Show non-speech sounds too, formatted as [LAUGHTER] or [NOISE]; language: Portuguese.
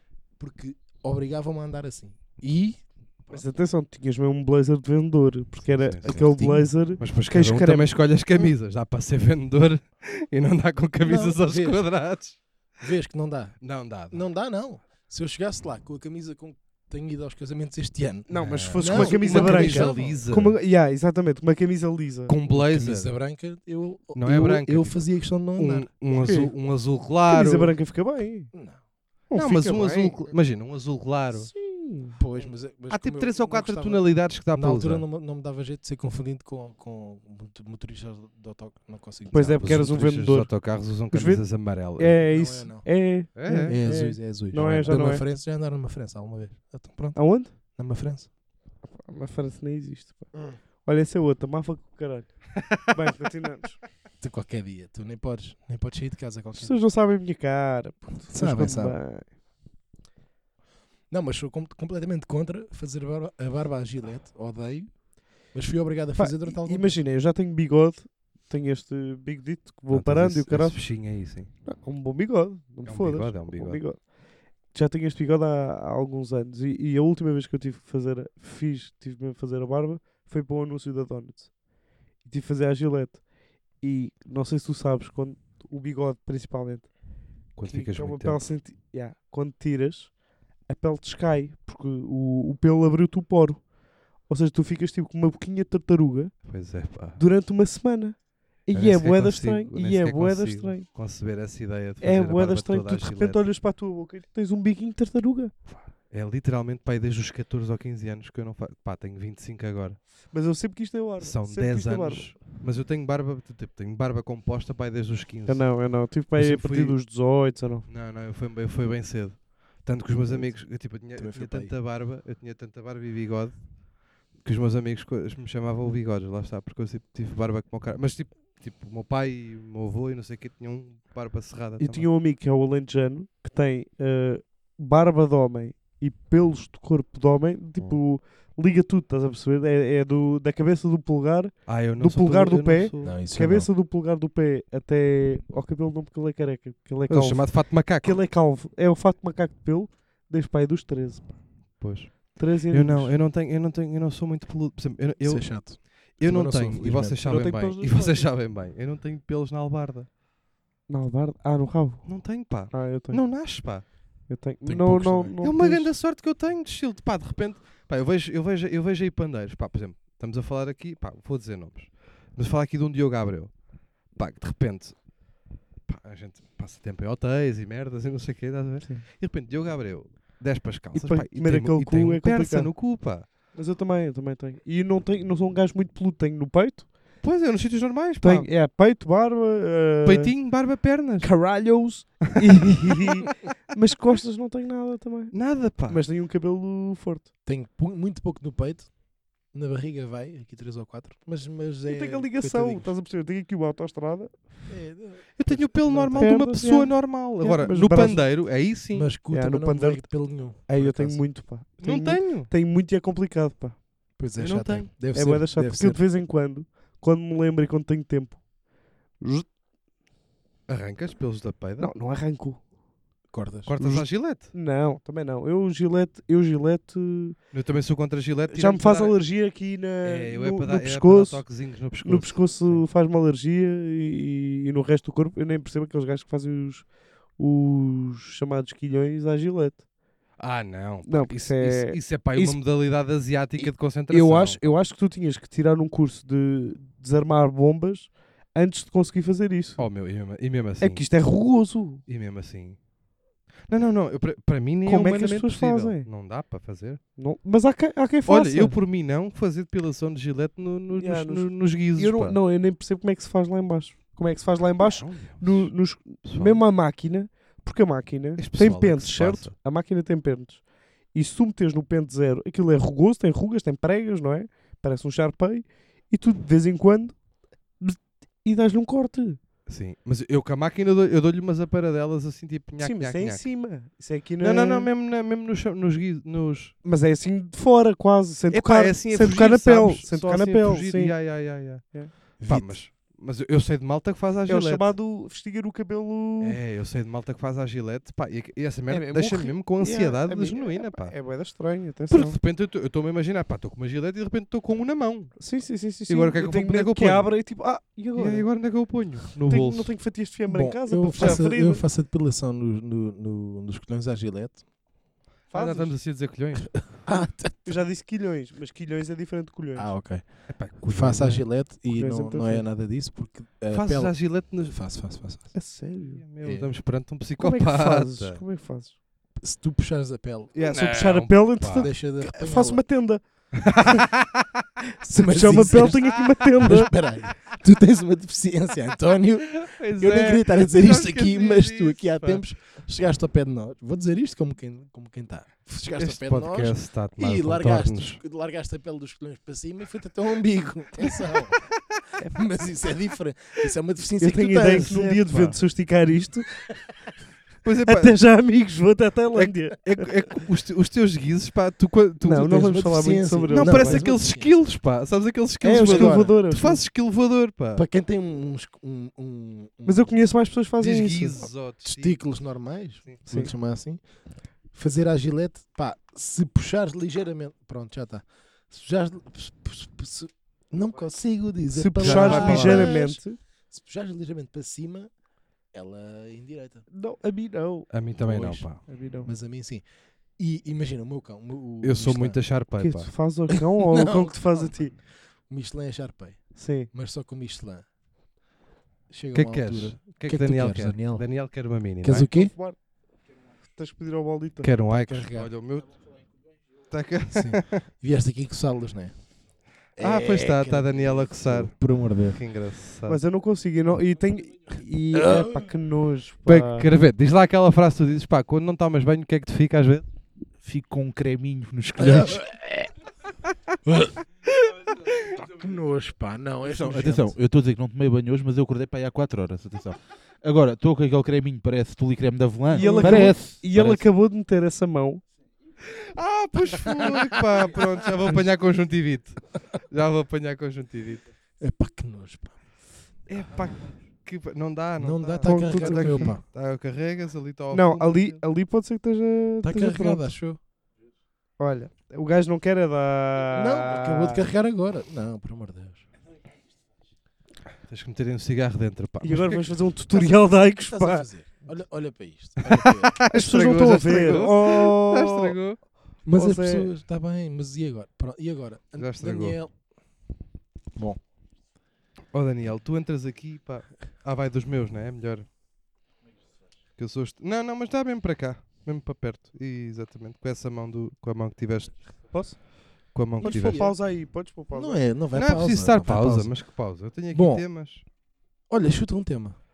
porque obrigavam-me a andar assim. E Mas atenção, tinhas mesmo um blazer de vendedor, porque era Sim, sim, aquele sim. blazer. Mas depois Queijo cada um creme. também escolhe as camisas. Dá para ser vendedor e não dá com camisas Não, aos vês. quadrados. vês que não dá. Não dá. dá. Não dá, não. Se eu chegasse lá com a camisa com que tenho ido aos casamentos este ano, Não, mas se fosses Não, com uma camisa uma branca. camisa lisa. Com uma, yeah, exatamente, uma camisa lisa. Com blazer. camisa branca, eu, Não é eu- branca, eu tipo, fazia questão de não andar. um, um quê? azul, um azul claro. Camisa branca fica bem. Não. Não, Não, mas fica um bem. azul. cl- Imagina, um azul claro. Sim. Pois, mas, é, mas Há tipo como eu 3 ou não 4 gostava- tonalidades que dá Na para altura usar. não, me- não me dava jeito de ser confundido com, com mot- motoristas de autocarro. Não consigo. Pois dizer. é, porque eras um motoristas Os vendedor. autocarros usam Os camisas amarelas. É Não é, isso. não. É. É, É, é. azuis, é azuis. Não é, já Da não é. Mafrense, já andaram numa França alguma vez. Então pronto, Aonde? na Mafrense. Hum. [LAUGHS] A França nem existe. pá. Olha, essa é outra. Máfia com o caralho. Bem, continuamos. Tu qualquer dia, tu nem podes, nem podes sair de casa As qualquer dia. pessoas não sabem a minha cara. puto. Mas Sabem, quando sabem. vai- Não, mas sou com- completamente contra fazer a barba, a barba à gilete, odeio, mas fui obrigado a Pá, fazer durante algum tempo. Imagina, eu já tenho bigode, tenho este bigodito que vou Ah, tens parando esse- e o caralho. esse bichinho aí, sim. Não, Um bom bigode, não me É um fodas. bigode, é um bigode. Já tenho este bigode há, há alguns anos e, e a última vez que eu tive que fazer, a- fiz, tive mesmo que fazer a barba foi para o anúncio da Donuts. E tive que fazer a gilete. E não sei se tu sabes, quando o bigode principalmente, Quando que- ficas que é uma muito pele tempo. senti- Yeah, Quando tiras, a pele descai, porque o, o pelo abriu-te o poro. Ou seja, tu ficas tipo com uma boquinha de tartaruga Pois é, pá. durante uma semana. Eu E nem é sequer boeda consigo- estranho. nem E é sequer boeda consigo estranho. Conceber essa ideia de fazer É a boeda barba estranho. toda Tu à de repente gilete. olhas para a tua boca e tens um biquinho de tartaruga. É literalmente, pá, aí desde os 14 ou 15 anos que eu não faço. Pá, tenho 25 agora. Mas eu sempre quis ter barba. São sempre 10 quis ter barba. anos. Mas eu tenho barba, tipo, tenho barba composta, pá, desde os 15. Eu não, eu não. Tive para Eu aí a sempre partir fui- dos 18 ou não. Não, não, eu fui, eu fui bem cedo. Tanto que os meus amigos, eu, tipo, eu tinha, eu Também fui tinha para aí. tanta barba, eu tinha tanta barba e bigode, que os meus amigos co- me chamavam o bigode, lá está, porque eu sempre tive barba como o cara. Mas tipo, tipo, o meu pai e o meu avô e não sei o que tinham barba cerrada. Eu também. tinha um amigo que é o Alentejano que tem eh, barba de homem e pelos de corpo de homem, tipo, Hum. liga tudo, estás a perceber? É, é do, da cabeça do polegar, Ah, eu não do sou polegar todo- do eu não pé, sou- Não, isso é eu cabeça do polegar do pé até ao cabelo, não porque ele é careca, porque ele é Eu calvo. chamado fato de macaco. Porque ele é calvo, é o fato de macaco de pelo, desde pai dos 13. pá. Pois. 13 Eu não, eu não tenho, eu não tenho, eu não sou muito peludo. Por exemplo, eu, não. eu, Isso é chato. eu Também não não sou, tenho, e felizmente. vocês Eu não sabem tenho pelos bem, nos e vocês olhos. sabem bem, eu não tenho pelos na albarda. Na albarda? Ah, no rabo? Não tenho, pá. Ah, eu tenho. Não nasce, pá. eu tenho. Tenho não, poucos não, também. não é uma tens- grande sorte que eu tenho de estilo. de, Pá, de repente, pá, eu vejo, eu vejo, eu vejo aí pandeiros, pá, por exemplo, estamos a falar aqui, pá, vou dizer nomes. Vamos falar aqui de um Diogo Gabriel. Pá, que de repente, pá, a gente passa tempo em hotéis e merdas e não sei o quê, estás a ver? Sim. E de repente, Diogo Gabriel, 10 para as calças, depois pá, e comer tem, aquele e tem cu um é persa complicado. no cu, pá. Mas eu também, eu também tenho. E não, tenho, não sou um gajo muito peludo, tenho no peito. Pois é, nos sítios normais, pá. Tenho, é peito, barba, eh, Peitinho, barba, pernas. caralhos. E- [LAUGHS] mas costas não tenho nada também. Nada, pá. Mas tenho um cabelo forte. Tenho pu- muito pouco no peito, na barriga vai, aqui 3 ou 4, mas, mas é. e tenho a ligação, então. coitadinhos. estás a perceber? Tenho aqui uma autoestrada. É, eu tenho o pelo Não normal tem. de uma Pernas, pessoa é. normal. É, Agora, mas no braços- pandeiro, aí sim. Mas cu Yeah, também no não me vai pandeiro- pelo nenhum. Aí por eu tenho acaso. muito, pá. não tenho tenho. Tenho muito e é complicado, pá. Pois é, Eu não chato, é. tenho. Deve é ser, bué da chato, deve porque eu ser. de vez em quando, quando me lembro e quando tenho tempo, zzz, Arrancas pelos da peida? não, não arranco. Cortas. Cortas a gilete? Não, também não. Eu gilete, eu gilete, Eu também sou contra a gilete. já me tirando faz para dar- alergia aqui na, É, eu é no, para no dar, é para dar pescoço. toquezinhos no pescoço. No pescoço faz-me alergia e, e no resto do corpo eu nem percebo aqueles gajos que fazem os, os chamados quilhões à gilete. Ah, não. Não, pá, porque isso é- isso é pá, aí isso- uma modalidade asiática de concentração. Eu acho, eu acho que tu tinhas que tirar um curso de desarmar bombas antes de conseguir fazer isso. Oh, meu, e mesmo, e mesmo assim. é que isto é rugoso. E mesmo assim. Não, não, não. eu- para- Para mim nem Como é é que as humanamente pessoas possível. fazem? Não dá para fazer. Não- mas há, quem- há quem faça. Olha, eu por mim não fazer depilação de gilete no- no- Yeah, nos, nos- no- nos guizos. Eu não, pá. não, eu nem percebo como é que se faz lá em baixo. Como é que se faz lá em baixo? Não, No, nos, pessoal. mesmo a máquina, porque a máquina Este pessoal é tem que pentes, se certo? passa. A máquina tem pentes. E se tu meteres no pente zero, aquilo é rugoso, tem rugas, tem pregas, não é? Parece um Sharpei. E tu de vez em quando bzz, e dás-lhe um corte. Sim, mas eu com a máquina dou- eu dou-lhe umas aparedelas assim, tipo, nhac, Sim, mas nhac, isso é em nhac. cima. Isso é aqui na... Não, não, não, mesmo, na- mesmo nos, nos, guizos- nos, Mas é assim de fora, quase, sem É tocar, pá, é assim a sem fugir, tocar na sabes? pele. Sem Só tocar na assim a pele, fugir, sim. ya, ya, ya, ya. Pá, Vite. mas, mas eu sei de malta que faz a É o gilete. chamado vestigar o cabelo... É, eu sei de malta que faz a gilete. Pá, e, e essa merda É mesmo deixa-me horrível. mesmo com ansiedade Yeah, a mim- genuína, é, pá. É boeda estranha, atenção. Porque de repente eu estou-me a imaginar, pá, estou com uma gilete e de repente estou com um na mão. Sim, sim, sim. sim, sim. agora o que é que eu eu tenho vou- onde é que eu medo que ponho? abra e tipo, ah, e E agora? aí, agora onde é que eu o ponho? No Tenho- bolso. não tenho fatias de fiambre Bom, em casa eu para fechar faço, a ferida. eu faço a depilação no, no, no- nos colhões à gilete. Ah, já Fazes? estamos assim a dizer colhões. Eu já disse quilhões, mas quilhões é diferente de colhões. Ah, ok. Epá, Faço à gilete e Colhões é não, muito não é feio. nada disso porque a né? Fazes pele... a gilete nas... Faço, faço, faço. faço. a sério? Meu, É. estamos perante um Como é que psicopata. fazes? Como é que fazes? Se tu puxares a pele, Yeah, se eu Não, puxar a pele, pá. entretanto, deixa de apanhá-la. faço uma tenda. Se Mas puxar uma isso pele, é- tenho aqui uma Mas tenda. espera aí, tu tens uma deficiência, António. Pois Eu nem é. queria estar a dizer Já isto aqui, esqueci mas tu aqui disso, há pá. tempos chegaste ao pé de nós. Vou dizer isto como quem, como quem está. Chegaste Este ao pé de nós podcast está a tomar e contornos. [LAUGHS] largaste, largaste a pele dos colhões para cima e foi-te até ao umbigo. Atenção. Mas isso é diferente. Isso é uma deficiência Eu que tu tenho ideia tens. que é, num dia de vento, se eu esticar isto, Pois é, pá, até já amigos, vou até a Tailândia. é que- é que os, te- os teus guizes, pá, tu, quan- tu, Não, tu- não tens vamos uma falar muito deficiência. sobre Não, ele. Não, parece mas é aqueles não tinha. skills, pá. Sabes aqueles skills É, os agora. voador? escavadores. Tu fazes skill voador, pá. Para quem tem uns, um, um- Mas eu conheço mais pessoas que fazem Diz isso. guizes ou testículos. testículos normais, Sim. vou chamar assim, fazer à gilete, pá, se puxares ligeiramente, pronto, já está. Se puxares, se- se- se- não consigo dizer. Se palavras. vai puxares para lá. ligeiramente. Se puxares ligeiramente para cima, ela é indireita. Não, a mim não. A mim também Pois. não, pá. A mim não. Mas a mim sim. E imagina, o meu cão. o meu- o Eu sou Michelin. muito a O que charpeiro, pá. tu fazes ao cão ou ao Não, cão que te faz a ti? O Michelin é Sharpei, Sim. mas só com o Michelin. Chega O que é uma que queres? altura- O que é O que que é que tu Daniel queres, quer? Daniel? Daniel quer uma mini, Queres não o quê? Tens que pedir ao Paulito. é? Quer um Icos. Carregar. Olha o meu... Tá cá. Sim. Vieste aqui coçá-los, não é? um Ah, pois está, está a cara, Daniel a coçar. Por amor de Deus. Que engraçado. Mas eu não consigo. eu não- E tenho. E. Ah. Epá, que nojo. Pá, Pá. quero ver, diz lá aquela frase que tu dizes, pá, quando não tomas banho, o que é que te fica às vezes? Fico com um creminho nos colhões. Que nojo, pá. Não, é Atenção, nojento. atenção, eu estou a dizer que não tomei banho hoje, mas eu acordei para aí há 4 horas. Atenção. Agora, estou com aquele creminho, parece tule creme da Avelã. E ele parece. E ele parece. acabou de meter essa mão. Ah, pois foi, pá, pronto, já vou apanhar conjuntivite. Já vou apanhar conjuntivite. É pá, que nojo, pá. É pá, que... pa- não dá, Ah, não, Não dá, tá- dá. está Bom, carregado tudo o meu, pá. Tá, carregas ali, está ao Não, fundo. ali, ali pode ser que esteja. Está esteja Oh, Tá carregado, pronto. achou? Olha, o gajo não quer é dar. Não, acabou de carregar agora. Não, por amor de Deus. Tens que meterem um cigarro dentro, pá. E [LAUGHS] agora vamos fazer um tutorial de O que Aikos, estás a pá. fazer? Olha, olha para isto. olha para [LAUGHS] ele. As pessoas não Estragou, estão a já ver. estragou. Oh. Já estragou. Mas Ou as seja- pessoas, está bem, mas e agora? Pronto, e agora? Já estragou. Daniel, Ó Daniel, tu entras aqui, pá. Ah, vai dos meus, não é? É melhor. Que eu sou este- Não, não, mas dá mesmo para cá. Mesmo para perto. E, exatamente. Com essa mão do. Com a mão que tiveste. Posso? Com a mão que Podes tiveste. pôr pausa aí, podes pôr pausa. não é, não vai não é pausa. preciso estar não vai pausa, mas que pausa? Eu tenho aqui Bom. temas. Olha, chuta um tema.